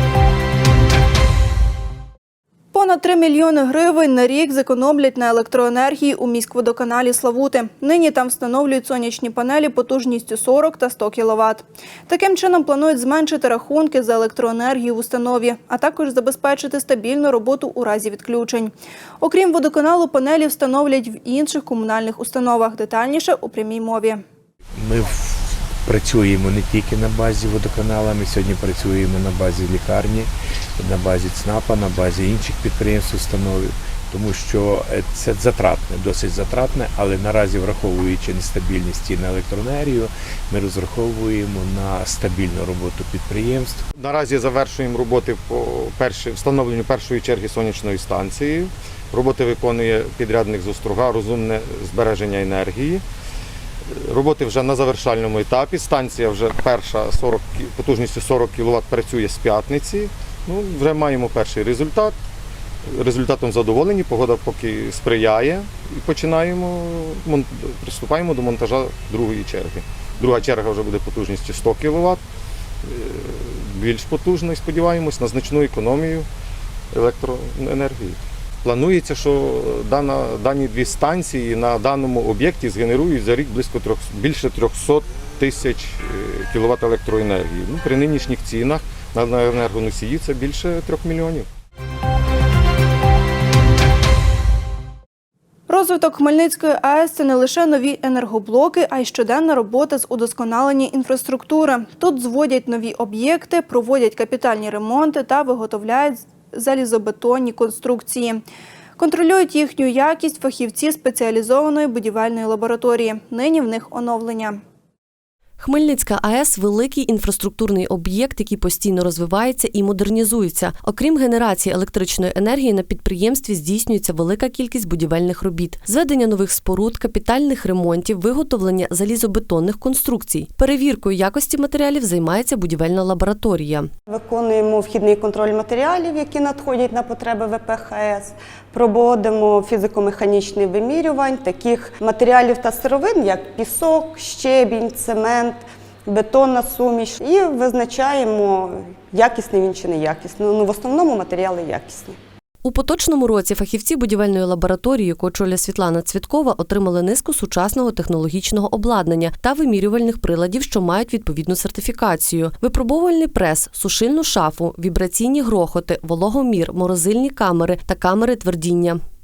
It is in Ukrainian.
Понад 3 мільйони гривень на рік зекономлять на електроенергії у міськводоканалі Славути. Нині там встановлюють сонячні панелі потужністю 40 та 100 кВт. Таким чином планують зменшити рахунки за електроенергію в установі, а також забезпечити стабільну роботу у разі відключень. Окрім водоканалу, панелі встановлять в інших комунальних установах. Детальніше у прямій мові. Ми працюємо не тільки на базі водоканала, ми сьогодні працюємо на базі лікарні, на базі ЦНАПа, на базі інших підприємств, установ, тому що е, це затратне, досить затратне, але наразі, враховуючи нестабільність цін на електроенергію, ми розраховуємо на стабільну роботу підприємств. Наразі завершуємо роботи по перші, встановленню першої черги сонячної станції. Роботи виконує підрядник з Острога, розумне збереження енергії. Роботи вже на завершальному етапі. Станція вже перша 40, потужністю 40 кВт працює з п'ятниці. Ну, вже маємо перший результат. Результатом задоволені, погода поки сприяє і починаємо приступаємо до монтажа другої черги. Друга черга вже буде потужністю 100 кВт більш потужно і сподіваємось на значну економію електроенергії. Планується, що дана, дані дві станції на даному об'єкті згенерують за рік близько трьох, більше 300 тисяч кВт електроенергії. Ну, при нинішніх цінах на на енергоносії це більше трьох мільйонів. Розвиток Хмельницької АЕС це не лише нові енергоблоки, а й щоденна робота з удосконалення інфраструктури. Тут зводять нові об'єкти, проводять капітальні ремонти та виготовляють залізобетонні конструкції. Контролюють їхню якість фахівці спеціалізованої будівельної лабораторії. Нині в них оновлення. Хмельницька АЕС великий інфраструктурний об'єкт, який постійно розвивається і модернізується. Окрім генерації електричної енергії, на підприємстві здійснюється велика кількість будівельних робіт, зведення нових споруд, капітальних ремонтів, виготовлення залізобетонних конструкцій. Перевіркою якості матеріалів займається будівельна лабораторія. Виконуємо вхідний контроль матеріалів, які надходять на потреби ВПХС. Проводимо фізико-механічні вимірювань таких матеріалів та сировин, як пісок, щебінь, цемент, бетонна суміш. І визначаємо, якісний він чи неякісний. Ну, в основному матеріали якісні. У поточному році фахівці будівельної лабораторії, яку очолює Світлана Цвіткова, отримали низку сучасного технологічного обладнання та вимірювальних приладів, що мають відповідну сертифікацію: випробовувальний прес, сушильну шафу, вібраційні грохоти, вологомір, морозильні камери та камери твердіння.